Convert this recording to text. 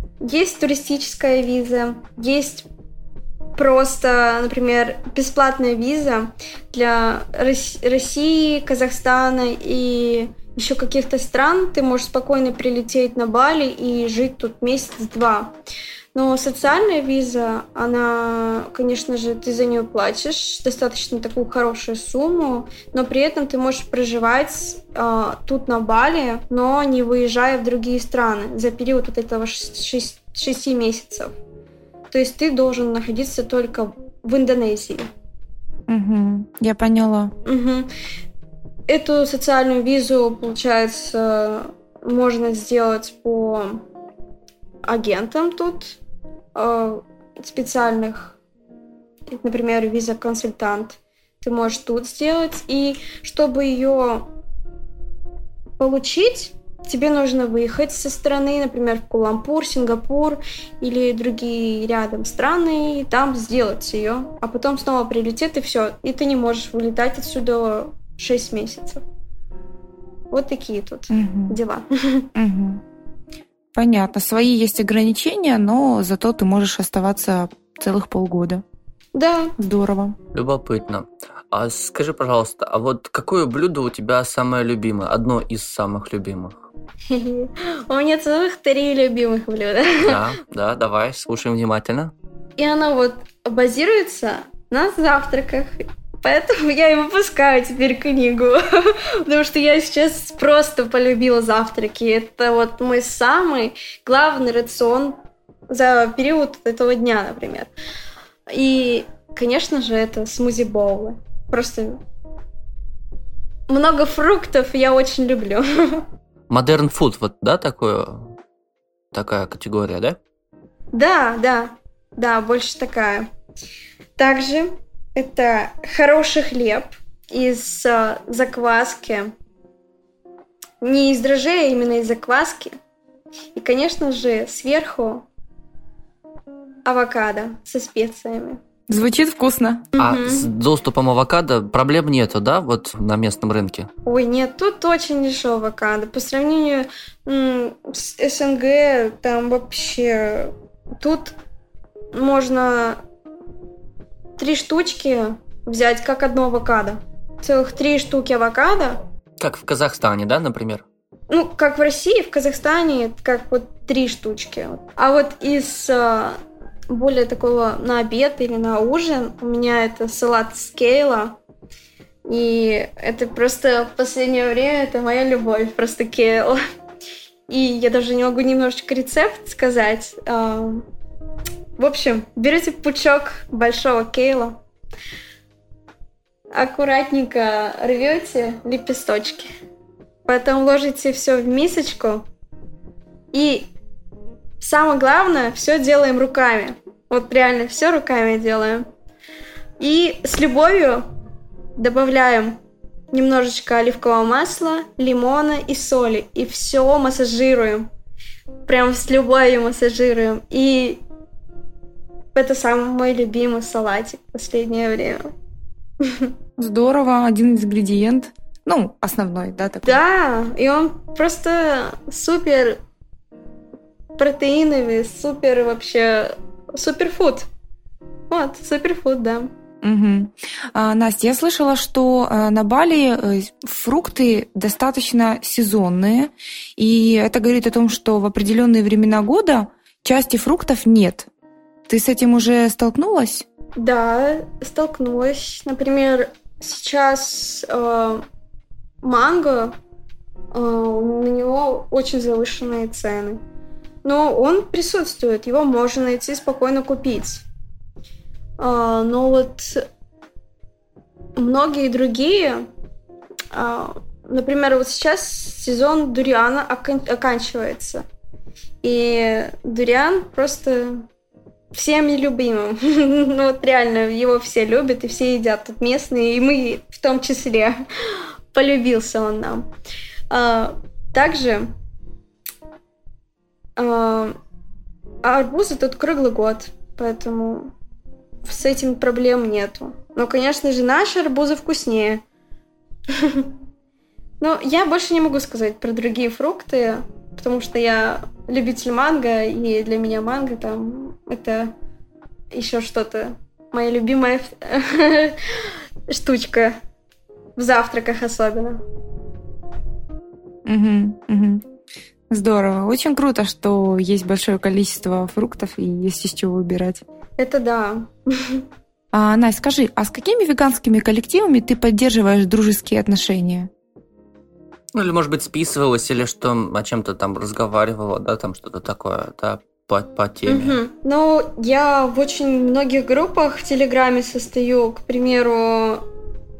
есть туристическая виза, есть просто, например, бесплатная виза для России, Казахстана и еще каких-то стран, ты можешь спокойно прилететь на Бали и жить тут месяц-два. Но социальная виза, она, конечно же, ты за нее платишь достаточно такую хорошую сумму, но при этом ты можешь проживать э, тут на Бали, но не выезжая в другие страны за период вот этого 6, 6 месяцев. То есть ты должен находиться только в Индонезии. Угу, я поняла. Угу. Эту социальную визу, получается, можно сделать по агентам тут э, специальных, например, виза-консультант. Ты можешь тут сделать. И чтобы ее получить, тебе нужно выехать со страны, например, в Кулампур, Сингапур или другие рядом страны, и там сделать ее, а потом снова прилететь и все, и ты не можешь вылетать отсюда 6 месяцев. Вот такие тут угу. дела. Угу. Понятно. Свои есть ограничения, но зато ты можешь оставаться целых полгода. Да. Здорово. Любопытно. А скажи, пожалуйста, а вот какое блюдо у тебя самое любимое? Одно из самых любимых? У меня целых три любимых блюда. Да, да, давай, слушаем внимательно. И оно вот базируется на завтраках. Поэтому я и выпускаю теперь книгу. Потому что я сейчас просто полюбила завтраки. Это вот мой самый главный рацион за период этого дня, например. И, конечно же, это смузи-боулы. Просто много фруктов я очень люблю. Модерн фуд, вот, да, такое, такая категория, да? Да, да, да, больше такая. Также это хороший хлеб из э, закваски. Не из дрожжей, а именно из закваски. И, конечно же, сверху авокадо со специями. Звучит вкусно. А угу. с доступом авокадо проблем нету, да, вот на местном рынке? Ой, нет, тут очень дешево авокадо. По сравнению м, с СНГ, там вообще... Тут можно три штучки взять, как одно авокадо. Целых три штуки авокадо. Как в Казахстане, да, например? Ну, как в России, в Казахстане, как вот три штучки. А вот из а, более такого на обед или на ужин. У меня это салат скейла. И это просто в последнее время это моя любовь, просто кейл. И я даже не могу немножечко рецепт сказать. В общем, берете пучок большого кейла, аккуратненько рвете лепесточки, потом ложите все в мисочку и Самое главное, все делаем руками. Вот реально все руками делаем. И с любовью добавляем немножечко оливкового масла, лимона и соли. И все массажируем. Прям с любовью массажируем. И это самый мой любимый салатик в последнее время. Здорово, один ингредиент. Ну, основной, да, такой? Да, и он просто супер протеиновый, супер вообще, суперфуд. Вот, суперфуд, да. Угу. А, Настя, я слышала, что а, на Бали э, фрукты достаточно сезонные, и это говорит о том, что в определенные времена года части фруктов нет. Ты с этим уже столкнулась? Да, столкнулась. Например, сейчас э, манго, э, на него очень завышенные цены но он присутствует, его можно найти спокойно купить. А, но вот многие другие, а, например, вот сейчас сезон дуриана окан- оканчивается, и дуриан просто всем любимым. ну вот реально, его все любят и все едят тут местные, и мы в том числе. Полюбился он нам. А, также а, а арбузы тут круглый год, поэтому с этим проблем нету. Но, конечно же, наши арбузы вкуснее. Но я больше не могу сказать про другие фрукты, потому что я любитель манго, и для меня манго там это еще что-то. Моя любимая штучка в завтраках особенно. Угу, угу. Здорово. Очень круто, что есть большое количество фруктов и есть из чего выбирать. Это да. А, Настя, скажи, а с какими веганскими коллективами ты поддерживаешь дружеские отношения? Ну, или, может быть, списывалась, или что, о чем-то там разговаривала, да, там что-то такое, да, по, по теме. Угу. Ну, я в очень многих группах в Телеграме состою, к примеру,